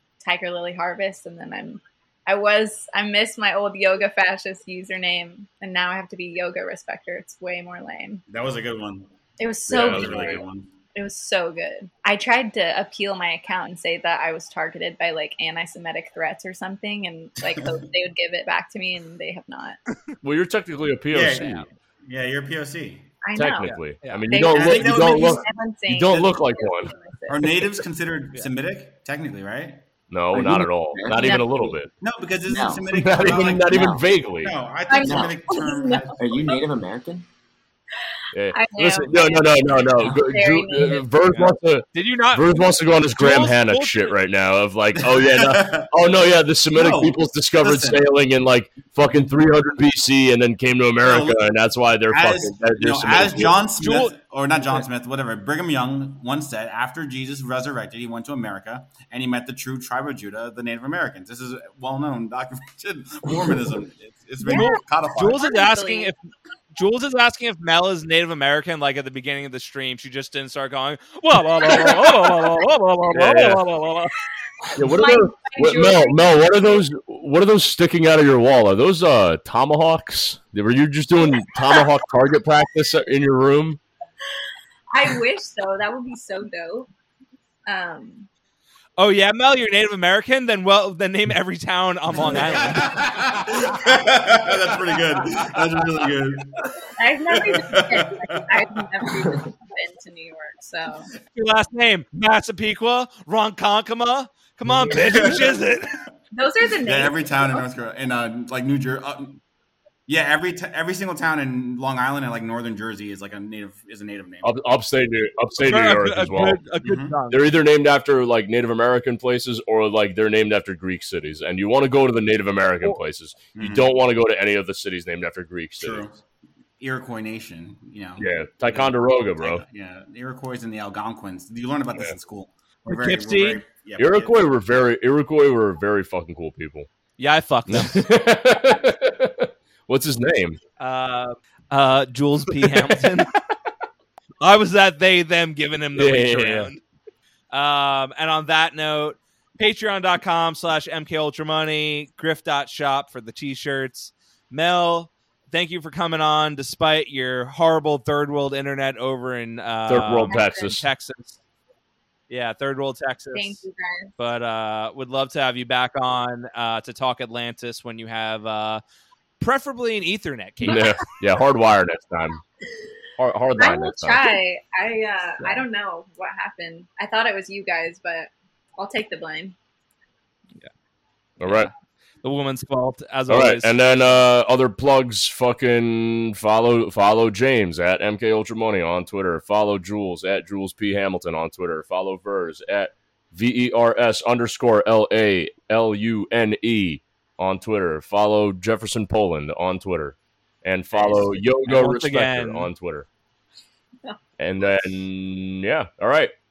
tiger lily harvest and then I'm I was I miss my old yoga fascist username and now I have to be yoga respecter. It's way more lame. That was a good one. It was so Yeah, that was a good. really good one. It was so good. I tried to appeal my account and say that I was targeted by like anti-Semitic threats or something, and like hope they would give it back to me, and they have not. Well, you're technically a POC. Yeah, yeah, you're POC. I know. Technically, Yeah. I mean, They you don't have- look. You That would don't be look. Silencing You don't look like is one. complicit. Are natives considered Yeah. Semitic? Technically, right? No, Are not you- at all. Not even a little bit. No, because isn't No. Semitic Not about, even. like- Not even No. vaguely. No, I I'm think not. Semitic term. Has, Are you Native American? Yeah. I know. Listen, no, no, no, no, no. Go- Very Ju- uh, native. Verge wants to. Did you not? Verge wants to go on this Graham Jules- Hannock Jules- shit right now of like, oh yeah, no, oh no, yeah, the Semitic No, peoples discovered listen. sailing in like fucking 300 BC and then came to America, listen. and that's why they're as, fucking. They're no, Semitic as people. John Smith, Jewel- or not John Smith, whatever, Brigham Young once said, after Jesus resurrected, he went to America and he met the true tribe of Judah, the Native Americans. This is well known documented Mormonism. It's, it's been Yeah. codified. Jules is Honestly. asking if Jules is asking if Mel is Native American. Like at the beginning of the stream, she just didn't start going. "Wah, wah, wah, wah, wah, wah, wah, wah, wah, wah, Yeah, yeah. wah, wah, wah, wah." Yeah, what are My- those, my what, jewelry- Mel? Mel, what are those? What are those sticking out of your wall? Are those uh tomahawks? Were you just doing tomahawk target practice in your room? I wish though. That would be so dope. Um, Oh yeah, Mel, you're Native American. Then well, then name every town on Long Island. That's pretty good. That's really good. I've never even been, like, I've never even been to New York, so Your last name Massapequa, Ronkonkoma. Come on, bitch, which is it? those are the names. Yeah, every town in North Carolina, in uh, like New Jersey. Uh, yeah, every t- every single town in Long Island and like Northern Jersey is like a native is a native name. Up, upstate New, upstate New A York good- as well. Mm-hmm. A good, a good Mhm. chunk. They're either named after like Native American places or like they're named after Greek cities. And you want to go to the Native American places. You Mhm. don't want to go to any of the cities named after Greek cities. True. Iroquois Nation, you know. Yeah, Ticonderoga, bro. Like, yeah, the Iroquois and the Algonquins. You learn about this Yeah. in school. Poughkeepsie. yeah, Iroquois were very Iroquois were very fucking cool people. Yeah, I fucked them. What's his name? Uh, uh, Jules P. Hamilton. I was that they them giving him the Yeah, reach yeah, yeah. around. Um, and on that note, patreon.com slash mkultramoney, griff.shop for the t-shirts. Mel, thank you for coming on despite your horrible third world internet over in uh, Third world Texas. Texas. Yeah, third world Texas Thank you guys. but uh, would love to have you back on uh, to talk Atlantis when you have uh, preferably an Ethernet cable. Yeah, yeah, hard wire next time. Hard, hard I line will next time. try. I uh, I don't know what happened. I thought it was you guys, but I'll take the blame. All right. The woman's fault, as All right, always. and then uh, other plugs. Fucking follow follow James at MK Ultra Money on Twitter. Follow Jules at Jules P Hamilton on Twitter. Follow Vers at V E R S underscore L A L U N E on Twitter. Follow Jefferson Poland on Twitter, and follow And Yogo once Respecter again- on Twitter. And then yeah, all right.